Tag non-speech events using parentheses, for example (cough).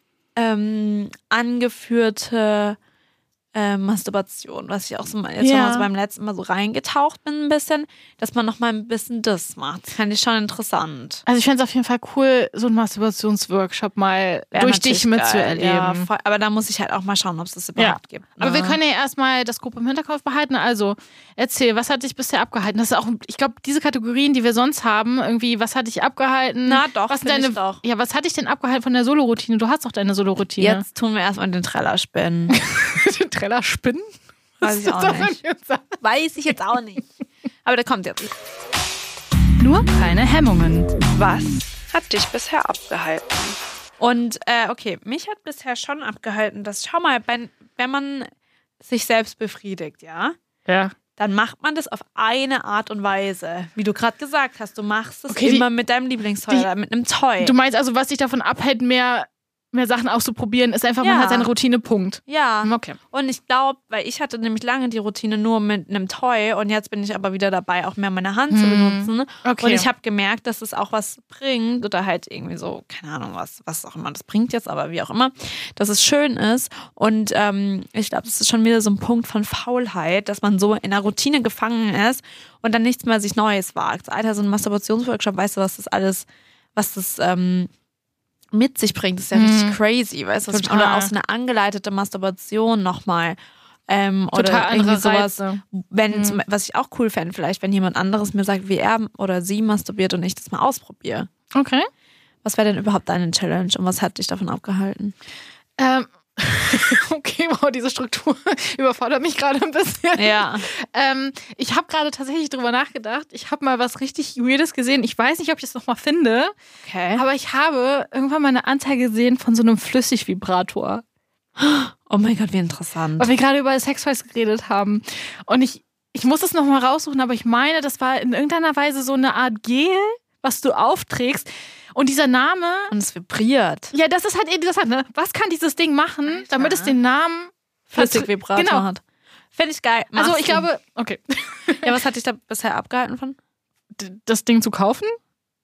ähm, angeführte äh, Masturbation, was ich auch so mal, jetzt Ja. nochmal so beim letzten Mal so reingetaucht bin ein bisschen, dass man nochmal ein bisschen das macht. Das fände ich schon interessant. Also ich fände es auf jeden Fall cool, so einen Masturbationsworkshop mal Wär durch dich natürlich geil. mitzuerleben. Ja, voll, aber da muss ich halt auch mal schauen, ob es das überhaupt gibt. Aber ne? wir können ja erstmal das Gruppe im Hinterkopf behalten. Also, erzähl, was hat dich bisher abgehalten? Das ist auch, ich glaube, diese Kategorien, die wir sonst haben, irgendwie, was hat dich abgehalten? Na doch, was find deine, ich doch. Ja, was hat dich denn abgehalten von der Solo-Routine? Du hast doch deine Solo-Routine. Jetzt tun wir erstmal den Treller (laughs) spinnen. (laughs) Den Treller spinnen? Weiß ich auch nicht. Weiß ich jetzt auch nicht. (laughs) Aber der kommt jetzt. Nur keine Hemmungen. Was hat dich bisher abgehalten? Und äh, okay, mich hat bisher schon abgehalten, dass, schau mal, wenn, wenn man sich selbst befriedigt, ja, Ja. dann macht man das auf eine Art und Weise. Wie du gerade gesagt hast, du machst es Okay, die- immer mit deinem Lieblingstoy die- oder mit einem Toy. Du meinst also, was dich davon abhält, mehr, mehr Sachen auszuprobieren, ist einfach, Ja. man hat seine Routine, Punkt. ja. Okay. Und ich glaube, weil ich hatte nämlich lange die Routine nur mit einem Toy und jetzt bin ich aber wieder dabei, auch mehr meine Hand zu benutzen. okay. Und ich habe gemerkt, dass es auch was bringt oder halt irgendwie so, keine Ahnung, was, was auch immer das bringt jetzt, aber wie auch immer, dass es schön ist. Und ähm, ich glaube, das ist schon wieder so ein Punkt von Faulheit, dass man so in einer Routine gefangen ist und dann nichts mehr sich Neues wagt. Alter, so ein Masturbationsworkshop, weißt du, was das alles, was das ähm, mit sich bringt, ist ja richtig crazy, weißt du? was ich- Mhm. Total. Oder auch so eine angeleitete Masturbation nochmal. Ähm, Total oder irgendwie andere sowas, Reize. Mhm. wenn zum, was ich auch cool fände, vielleicht, wenn jemand anderes mir sagt, wie er oder sie masturbiert und ich das mal ausprobiere. Okay. Was wäre denn überhaupt deine Challenge und was hat dich davon abgehalten? Ähm, (laughs) okay, wow, diese Struktur (laughs) überfordert mich gerade ein bisschen. Ja. Ähm, ich habe gerade tatsächlich drüber nachgedacht. Ich habe mal was richtig Weirdes gesehen. Ich weiß nicht, ob ich es nochmal finde, Okay. aber ich habe irgendwann mal eine Anzeige gesehen von so einem Flüssigvibrator, Oh mein Gott, wie interessant. weil wir gerade über Sextoys geredet haben. Und ich, ich muss es nochmal raussuchen, aber ich meine, das war in irgendeiner Weise so eine Art Gel, was du aufträgst. Und dieser Name Und es vibriert. Ja, das ist halt interessant, ne? Was kann dieses Ding machen, damit es den Namen Plastikvibrator Genau. hat. Finde ich geil. Also Machst ich du. glaube, okay, Ja, was hat dich da bisher abgehalten von? D- das Ding zu kaufen